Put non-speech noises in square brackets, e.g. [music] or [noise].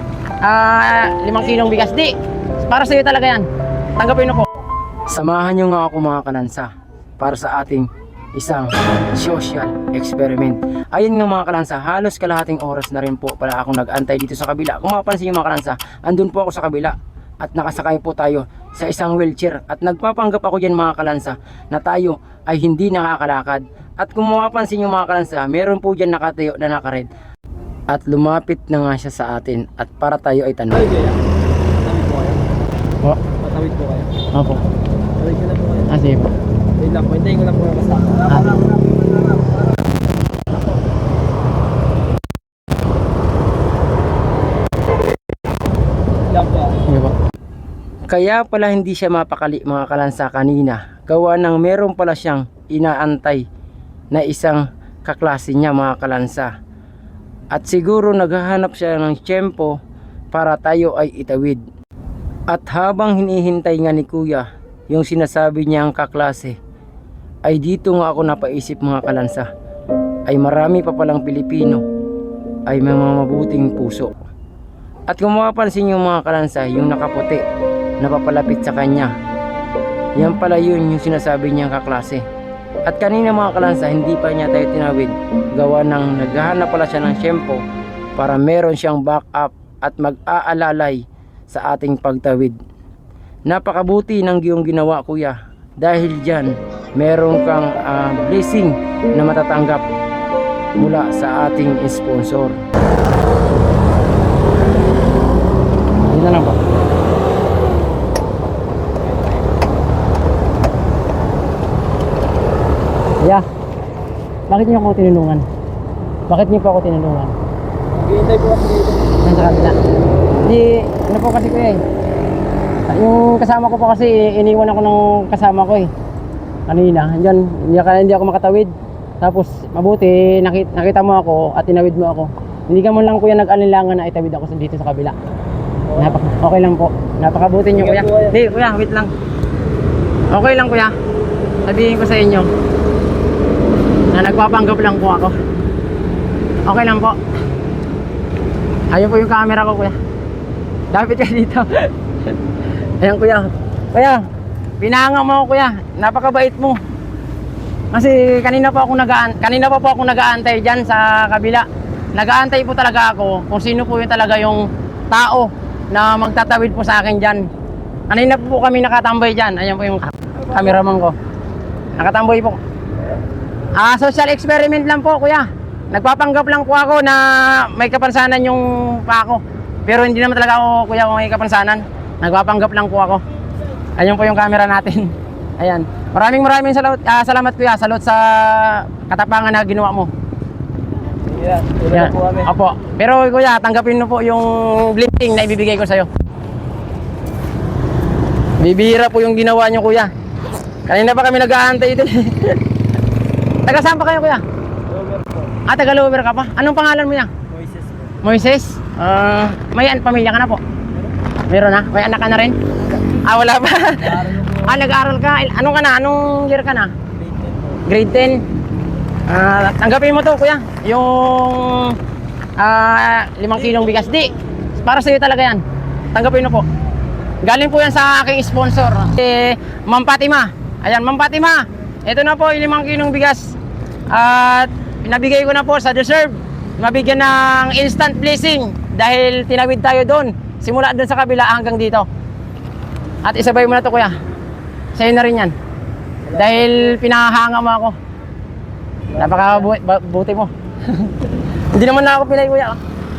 ah, limang kilong bigas. Di, para sa'yo talaga yan. Tanggapin mo po. Samahan niyo nga ako mga kanansa para sa ating isang social experiment. Ayun nga mga kalansa, halos kalahating oras na rin po pala akong nag-antay dito sa kabila. Kung mapapansin niyo mga kalansa, andun po ako sa kabila at nakasakay po tayo sa isang wheelchair at nagpapanggap ako dyan mga kalansa na tayo ay hindi nakakalakad. At kung mapapansin niyo mga kalansa, meron po dyan nakatayo na nakared at lumapit na nga siya sa atin at para tayo ay tanong. Ay, kaya. Patawid po kayo. Po. Patawid po kayo. Opo. Patawid ko na po kayo. Ah, sige po. Wait lang po. Hintayin ko lang po yung kasama. Ah. Lang. Kaya pala hindi siya mapakali mga kalansa kanina. Gawa ng meron pala siyang inaantay na isang kaklase niya mga kalansa. At siguro naghahanap siya ng tiyempo para tayo ay itawid. At habang hinihintay nga ni kuya yung sinasabi niyang kaklase, ay dito nga ako napaisip mga kalansa. Ay marami pa palang Pilipino ay may mga mabuting puso. At kung mapapansin yung mga kalansa, yung nakaputi, na papalapit sa kanya. Yan pala yun yung sinasabi niyang kaklase. At kanina mga kalansa, hindi pa niya tayo tinawid. Gawa ng naghahanap pala siya ng syempo para meron siyang backup at mag-aalalay sa ating pagtawid. Napakabuti ng iyong ginawa kuya. Dahil dyan, meron kang ah, blessing na matatanggap mula sa ating sponsor. Yun na lang po. Kuya, bakit niyo ako tinulungan? Bakit niyo po ako tinulungan? Hintay po kasi dito. Nasa kabila. Hindi, ano po kasi kuya eh. Yung kasama ko po kasi, iniwan ako ng kasama ko eh. Kanina, dyan, hindi, hindi ako makatawid. Tapos, mabuti, nakita, nakita mo ako at tinawid mo ako. Hindi ka man lang kuya nag-alinlangan na itawid ako sa- dito sa kabila. Napak okay lang po. Napakabuti niyo kuya. Hindi, kuya, wait lang. Okay lang kuya. Sabihin ko sa inyo na nagpapanggap lang po ako. Okay lang po. Ayun po yung camera ko, kuya. Dapat ka dito. [laughs] Ayan, kuya. Kuya, pinahanga mo kuya. Napakabait mo. Kasi kanina pa ako nagaan, kanina pa po ako nagaantay diyan sa kabila. Nagaantay po talaga ako kung sino po yung talaga yung tao na magtatawid po sa akin diyan. Kanina po, po kami nakatambay diyan. Ayan po yung cameraman ko. Nakatambay po. Ah, social experiment lang po, kuya. Nagpapanggap lang po ako na may kapansanan yung pa ako. Pero hindi naman talaga ako, kuya, may kapansanan. Nagpapanggap lang po ako. Ayun po yung camera natin. [laughs] Ayan. Maraming maraming salamat, ah, salamat kuya. Salot sa katapangan na ginawa mo. Yan. na po kami. Opo. Pero kuya, tanggapin mo po yung blessing na ibibigay ko sa'yo. Bibihira po yung ginawa nyo kuya. Kanina pa kami nag-aantay ito. [laughs] Taga saan pa kayo kuya? Rover po. Ah, taga Lower ka pa? Anong pangalan mo yan? Moises po. Moises? Ah, may pamilya ka na po? Meron na? May anak ka na rin? Ah, wala pa. Ah, nag-aaral ka. Anong ka na? Anong year ka na? Grade 10 po. Grade 10. Ah, tanggapin mo to, kuya. Yung ah, limang kilong bigas. Di, para sa'yo talaga yan. Tanggapin mo po. Galing po yan sa aking sponsor. Eh, Ma'am Fatima. Ayan, Ma'am Fatima. Ito na po yung limang kilong bigas. At pinabigay ko na po sa deserve. Mabigyan ng instant blessing dahil tinawid tayo doon. Simula doon sa kabila hanggang dito. At isabay mo na to kuya. Sa'yo na rin yan. Dahil pinahanga mo ako. Napakabuti mo. [laughs] Hindi naman na ako pinay kuya.